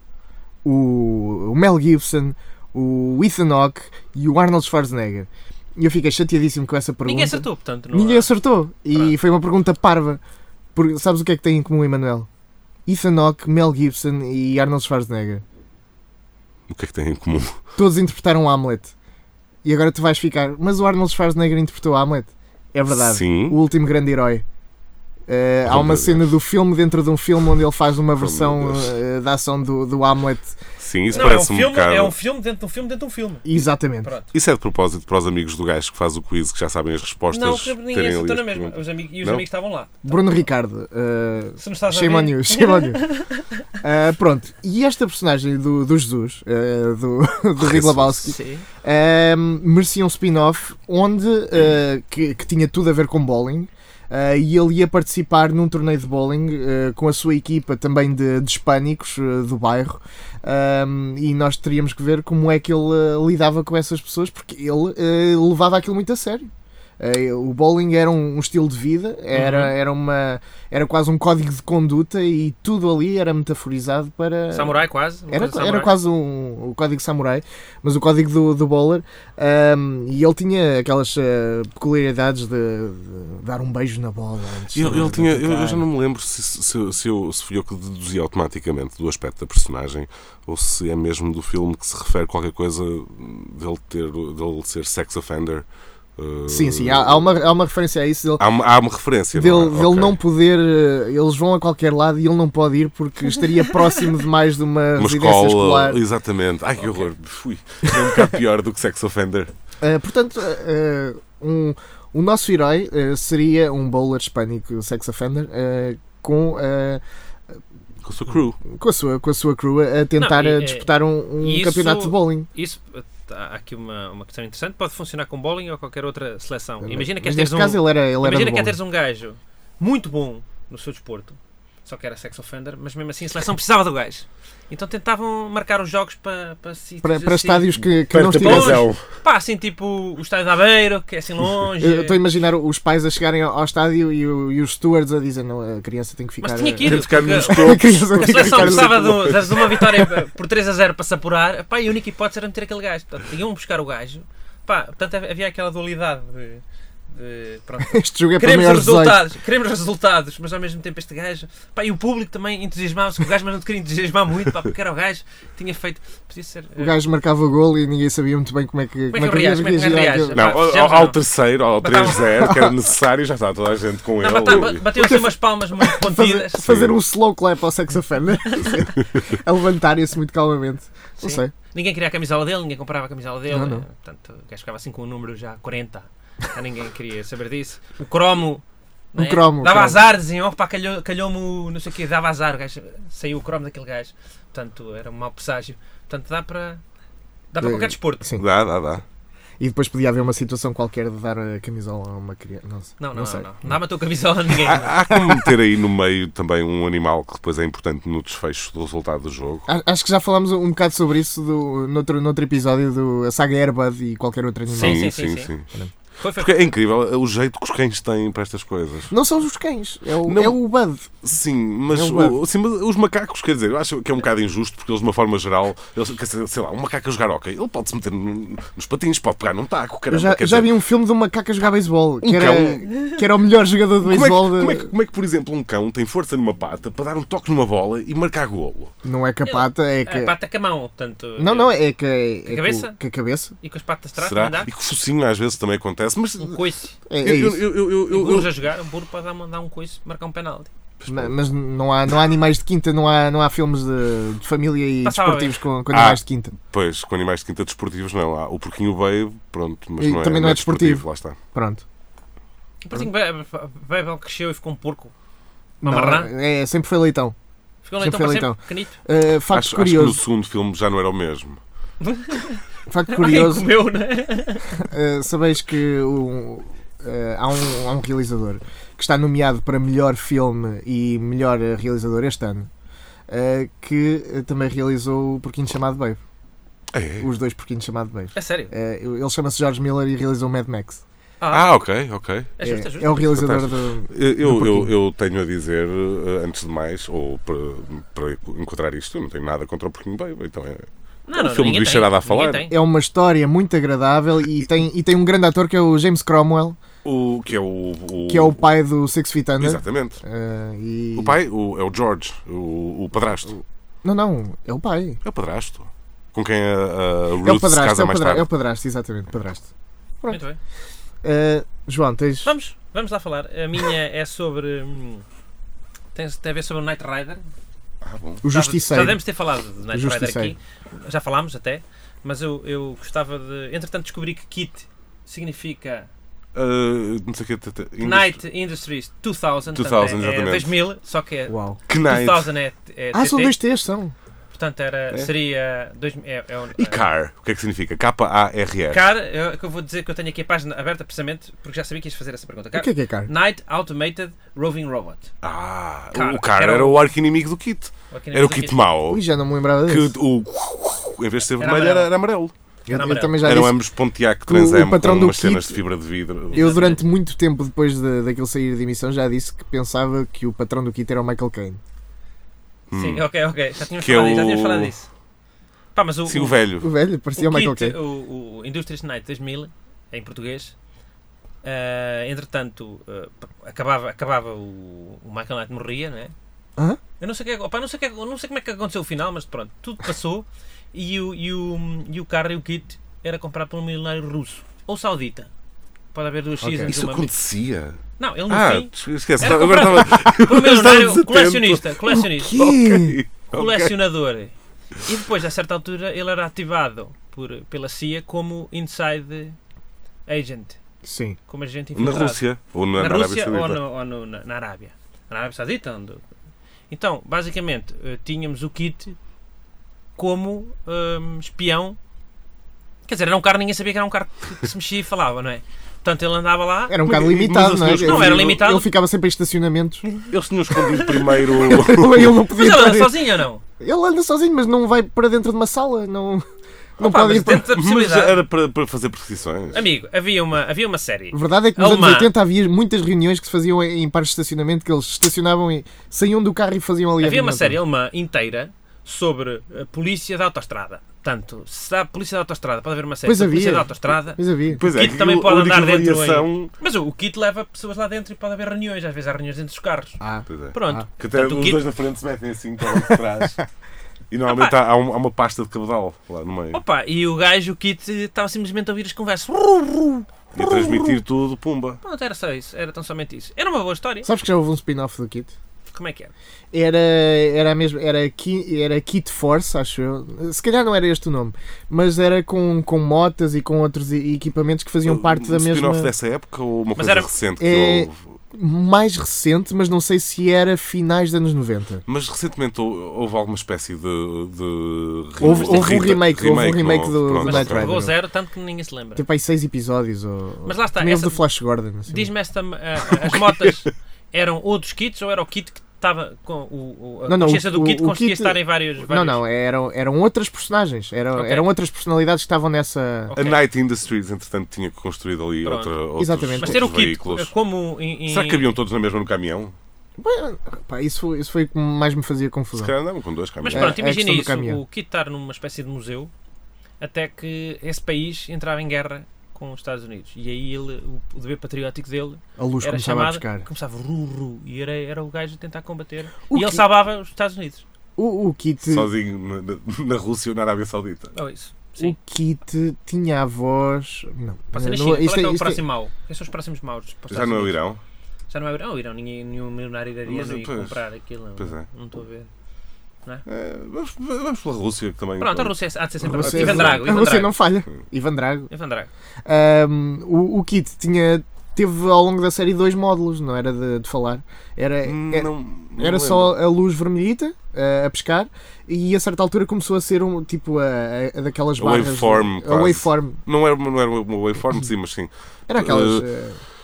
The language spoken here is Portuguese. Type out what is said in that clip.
o, o Mel Gibson, o Ethan Hawke e o Arnold Schwarzenegger. E eu fiquei chateadíssimo com essa pergunta. Ninguém acertou, portanto. Não Ninguém há- acertou. E Pronto. foi uma pergunta parva. Porque sabes o que é que tem em comum, Emanuel? Ethan Hawke, Mel Gibson e Arnold Schwarzenegger. O que é que tem em comum? Todos interpretaram Hamlet. E agora tu vais ficar. Mas o Arnold Schwarzenegger interpretou Hamlet. É verdade. Sim. O último grande herói. Eh, há Oh, uma meu cena do filme dentro de um filme onde ele faz uma versão Deus. eh, da ação do, do Hamlet. Sim, isso Não, é um, parece um, filme, bocado. é um filme dentro de um filme dentro de um filme. Exatamente. Pronto. Isso é de propósito para os amigos do gajo que faz o quiz, que já sabem as respostas. Não, que ninguém terem ali acertou as na mesma. perguntas. Os amigos, e os Não? amigos estavam lá. Bruno Ricardo. eh, Se nos estás a Shame ver- on you, shame on you. Ah, pronto, e esta personagem do, do Jesus, ah, do, do Big Jesus. Lebowski, Sim. ah, merecia um spin-off onde, ah, que, que tinha tudo a ver com bowling. ah, e ele ia participar num torneio de bowling ah, com a sua equipa também de, de hispânicos ah, do bairro Ah, e nós teríamos que ver como é que ele ah, lidava com essas pessoas porque ele ah, levava aquilo muito a sério Ah, o bowling era um, um estilo de vida era, Uhum. era uma era quase um código de conduta e tudo ali era metaforizado para. Samurai quase. é uma Eh, Era, coisa de era samurai. quase um, o código samurai, mas o código do, do bowler. ahm, e ele tinha aquelas ah, peculiaridades de, de dar um beijo na bola. Antes E de- Ele, ele de tinha, eu, eu tocar. já não me lembro se, se, se, eu, se fui eu que deduzi automaticamente do aspecto da personagem ou se é mesmo do filme que se refere qualquer coisa dele, ter, dele ser sex offender. eh, Sim, sim, há, há uma, há uma referência a isso. Dele, Há uma, há uma referência. dele, não, é? dele Ok. não poder. ah, Eles vão a qualquer lado e ele não pode ir porque estaria próximo de mais de uma, Uma residência escola, escolar. exatamente. Ai que horror, fui. É um bocado pior do que sex offender. Uh, portanto, uh, uh, um, o nosso herói uh, seria um bowler hispânico sex offender uh, com, uh, Com o seu crew. com, a sua, com a sua crew a tentar Não, e- é, uh, disputar um, um e isso- campeonato de bowling. Isso, eh, há aqui uma, uma questão interessante. Pode funcionar com bowling ou qualquer outra seleção. Imagina que Mas és teres neste um, caso ele era, ele era imagina de que é bowling. teres um gajo muito bom no seu desporto, só que era sex offender, mas mesmo assim a seleção precisava do gajo. Então tentavam marcar os jogos para para, si- para, para assim- estádios que, que não estivessem. prisão. Pá, assim tipo o estádio da Beira, que é assim longe. Eu Estou a imaginar os pais a chegarem ao, ao estádio e, o- e os stewards a dizer: não, a criança tem que ficar. mas uh, tinha que ir. Ficar porque nos a criança A tem que seleção ficar. precisava do- de, de uma vitória eh, por 3 a 0 para se apurar. Pá, e a única hipótese era meter aquele gajo. Portanto, iam buscar o gajo. Pá, portanto, havia aquela dualidade de. de- pronto. Este jogo é para Queremos maiores de 18. resultados, queremos resultados, mas ao mesmo tempo este gajo. Pá, e o público também entusiasmava-se. com O gajo, mas não te queria entusiasmar muito, pá, porque era o gajo que tinha feito. Podia ser. eh, O gajo marcava o gol e ninguém sabia muito bem como é que, Como é que reage? Como é que reagia reage? àquilo. Não, Pá, ao, fizemos ao ou não? terceiro, ao Batava- 3-0, que era necessário, já está toda a gente com não, ele. bata- eh, tá, ba- Bateu-se umas palmas muito fazer, pontidas. fazer um slow clap ao sex offender a levantarem-se muito calmamente. Não Sim. sei. Ninguém queria a camisola dele, ninguém comprava a camisola dele. Não, não. eh, Portanto, o gajo ficava assim com o número já 40. Já ninguém queria saber disso. O cromo. não O cromo, Dava o cromo. azar, diziam, opa, calhou- calhou-me o não sei o quê, dava azar. O gajo, saiu o cromo daquele gajo. Portanto, era um mau presságio. Portanto, dá para. Dá para Eh, qualquer desporto. Sim. Dá, dá, dá. E depois podia haver uma situação qualquer de dar a camisola a uma criança. Não, sei. Não, não, não. sei. Não, não. dá-me a tua camisola a ninguém. Há, há como meter aí no meio também um animal que depois é importante no desfecho do resultado do jogo. A- Acho que já falámos um bocado sobre isso do, noutro, noutro episódio do a saga Airbud e qualquer outro animal. Sim, sim, sim, sim. Foi, foi. Porque é incrível o jeito que os cães têm para estas coisas. Não são os cães, é o, Não. é o Bud. Sim mas, É um bug. o- sim, mas os macacos, quer dizer, eu acho que é um bocado injusto porque eles, de uma forma geral, eles, quer dizer, sei lá, um macaco a jogar ok, ele pode se meter num- nos patins, pode pegar num taco, Eu caramba, já, quer já dizer, vi um filme de um macaco a jogar beisebol, Um que, era, cão. que era o melhor jogador de como é, que, beisebol. como, é da- que, como é que, por exemplo, um cão tem força numa pata para dar um toque numa bola e marcar golo? Não é que a pata, é que. É, pata com a mão, portanto. Não, não, é que. É, é que o- cabeça? Que a cabeça. E com as patas de trás, para Será? andar. E que o focinho às vezes também acontece, mas. Um coice. É, é Eu, eu, isso. eu, eu, eu- eu- Burros a jogar, um burro para dar, mandar um coice, marcar um penalti. Ma- Mas não há, não há animais de quinta, não há, não há filmes de, de família e Passava desportivos com, com Ah, animais de quinta. Pois, com animais de quinta desportivos, não. Há o porquinho babe, pronto, mas E não é, também não é desportivo. Lá está. Pronto. Parece que Be- Be- Bebel cresceu e ficou um porco. Uma Não, marrã. é, sempre foi leitão. Ficou um sempre foi leitão para sempre, leitão. pequenito. Uh, facto Acho, acho que no curioso. segundo filme já não era o mesmo. Facto curioso. Curioso. comeu, né? Uh, sabeis que o- uh, há, um, há um realizador que está nomeado para melhor filme e melhor uh, realizador este ano uh, que uh, também realizou o Porquinho Chamado Babe. É. Os dois Porquinhos Chamado Babe. É sério. Uh, ele chama-se Jorge Miller e realizou Mad Max. Ah, Ah, ok, ok. é justo, é é o justo. realizador do. Do Eu, eu, porquinho. eu tenho a dizer, eh, antes de mais, ou para, para encontrar isto, eu não tenho nada contra o porquinho babe, então é. Não, não, o filme ninguém do bicho tem, era a dar a ninguém falar. tem. É uma história muito agradável e tem, e tem um grande ator que é o James Cromwell, O que é o. o- que é o né? pai do Six Feet Under. Exatamente. Uh, e- O pai o- é o George, o, o padrasto. Não, não, é o pai. É o padrasto. Com quem a, a Ruth É o se padrasto, casa é o mais padrasto, tarde. é o padrasto, exatamente, padrasto. Muito bem. Uh, João, tens. Vamos, vamos lá falar. A minha é sobre. hum, Tem, tem a ver sobre o Knight Rider. Ah, bom. O Já- Já Justiceiro. devemos ter falado de Knight Rider Justiceiro. aqui. Já falámos até. Mas eu, eu gostava de. Entretanto, descobri que Kit significa é Ah, não sei o que. t- t- Knight Industries 2000. 2000, portanto, é- é exatamente. 2000, só que é. Uau. Que Knight. 2000 é, é Ah, são TT, dois T's, são. Portanto, era, É. seria. Dois, é, é um- E é- car. O que é que significa? K-A-R-R. Car, eu, é que eu vou dizer que eu tenho aqui a página aberta precisamente porque já sabia que ias fazer essa pergunta. O Car, que é que é caro? Knight Automated Roving Robot. Ah, Car, o car que era era o- o arco-inimigo do Kit. Ok, não Era o sei é. Kit mau. Ui, já não me lembrava Que disso. o. Em vez de ser Era vermelho, era, era amarelo. Eu, Era eu amarelo. também já Eram disse. ambos Pontiac que o- o Trans Am com patrão do umas cenas Kit- de fibra de vidro. Eu, durante muito tempo depois de, daquilo sair de emissão, já disse que pensava que o patrão do kit era o Michael Caine. Sim, ok, ok. Já tínhamos, Que é falado, disso, já tínhamos o- falado disso. Pá, mas o, Sim, o, o velho. O velho parecia é o, o Michael kit, Caine. o, o Industries Night 2000, em português, ah, entretanto, ah, p- acabava, acabava o, o Michael Knight morria, não é? Hã? Eu não sei, o que, é- opá, não, sei o que, é- não sei como é que aconteceu o final, mas pronto, tudo passou e o, e o, e o carro e o kit era comprado por um milionário russo ou saudita. Pode haver duas X Ok. antes de Isso uma acontecia. Não, ele no Ah, fim, esquece. Era Agora estava. por um milionário desatento. colecionista, colecionista, Ok, ok. colecionador. E depois, a certa altura, ele era ativado por, pela CIA como inside agent, Sim. como agente Na infiltrado. Rússia. Ou na, na na Arábia Rússia ou, Saudita. no- ou no- na, na Arábia. Na Arábia Saudita. Onde... Então, basicamente, eh, tínhamos o kit como hum, espião. Quer dizer, era um carro, ninguém sabia que era um carro que, que se mexia e falava, não é? Portanto, ele andava lá. Era um Mas- bocado mas limitado, os não é? meus- Não, era Ele- limitado. Ele ficava sempre em estacionamentos. Eles tinham escondido primeiro. ele não Mas podia ele anda entrar. sozinho ou não? Ele anda sozinho, mas não vai para dentro de uma sala. Não, não Opa, pode mas ir para... dentro da um Mas possibilidade. era para, para fazer prescrições. Amigo, havia uma, havia uma série. A verdade é que nos Alemã. anos 80 havia muitas reuniões que se faziam em em pares de estacionamento, que eles estacionavam e saíam do carro e faziam ali a Havia uma reunião série alemã inteira sobre a polícia da autostrada. Portanto, se há polícia da autostrada, pode haver uma série Pois sobre a polícia havia. da autostrada. Mas havia. Pois é, Kit também aquilo- pode a única andar dentro em- variação- Mas o, o kit leva pessoas lá dentro e pode haver reuniões. Às vezes há reuniões dentro dos carros. Ah, Pois é. Pronto. Ah. Que até Portanto, o os kit- dois na frente se metem assim para lá de trás. E normalmente há, há um- há uma pasta de cabedal lá no meio. Opa, e o gajo, o kit, estava simplesmente a ouvir as conversas. E a transmitir tudo, pumba. Pronto, era só isso. Era tão somente isso. Era uma boa história. sabes que já houve um spin-off do Kit? Como é que era? Era, era, a mesma, era, Ki- era Kit Force, acho eu. Se calhar não era este o nome, mas era com, com motas e com outros e- equipamentos que faziam parte da Um spin-off mesma. dessa época ou uma Mas coisa era- recente que É- houve? Mais recente, mas não sei se era finais dos anos 90. Mas recentemente hou- houve alguma espécie de. de- Houve- de houve um rita- remake, houve um remake não do- do Pronto, Knight ok. Rider. Pegou zero, tanto que ninguém se lembra. Tem para Tipo, aí 6 episódios. Ou... Mas lá está, Também houve essa- eh, do Flash Gordon. assim. Diz-me esta. a- a- as motas eram outros kits ou era o kit que estava com o, o- a Não, não, consciência o- do Kit o- o conseguia Kit- estar em vários. Não, vários- não, eram, eram outras personagens, eram, Ok. eram outras personalidades que estavam nessa. Ok. A Night Industries, entretanto, tinha construído ali Pronto. outra, outros, Exatamente. Mas ter o outros Kit veículos. como em. em- Será que cabiam todos na mesma no caminhão? Bem, pá, isso, isso foi o que mais me fazia Se confusão. calhar andavam com dois caminhões. Mas É, pronto, é a imagina questão do isso: caminhão. o Kit estar numa espécie de museu até que esse país entrava em guerra com os Estados Unidos. E aí ele, o o dever patriótico dele A luz era começava a chamada, buscar. começava ru, ru, e era, era o gajo a tentar combater. O e ele Kit- salvava os Estados Unidos. O, o Kit, Sozinho na, na- na Rússia ou na Arábia Saudita. É isso. o Sim. Kit tinha a voz. Não, Pode ser na não- China. Qual é que é o isto próximo mau? Quem são os próximos maus? para os Já Estados não é o Unidos? Irão? Já não é o Irão. Irão, ninguém, nenhum milionário iria Mas, nem pois, comprar aquilo. não- pois é. Não estou a ver. É, vamos, vamos pela Rússia que também. Pronto, a Rússia há de ser sempre. Você- Ivan Drago. a Ivan Rússia Drago. não falha. Ivan Drago. Ivan Drago. Ahm, o, o Kit tinha, teve ao longo da série dois módulos, não era de, de falar. Era, Hum, era, não- não É, era lembro. só a luz vermelhita ah, a pescar e a certa altura começou a ser um tipo a, a- a daquelas A barras. waveform, A quase. waveform. Não era, não era uma waveform, sim, mas sim. Era aquelas. Uh, ah,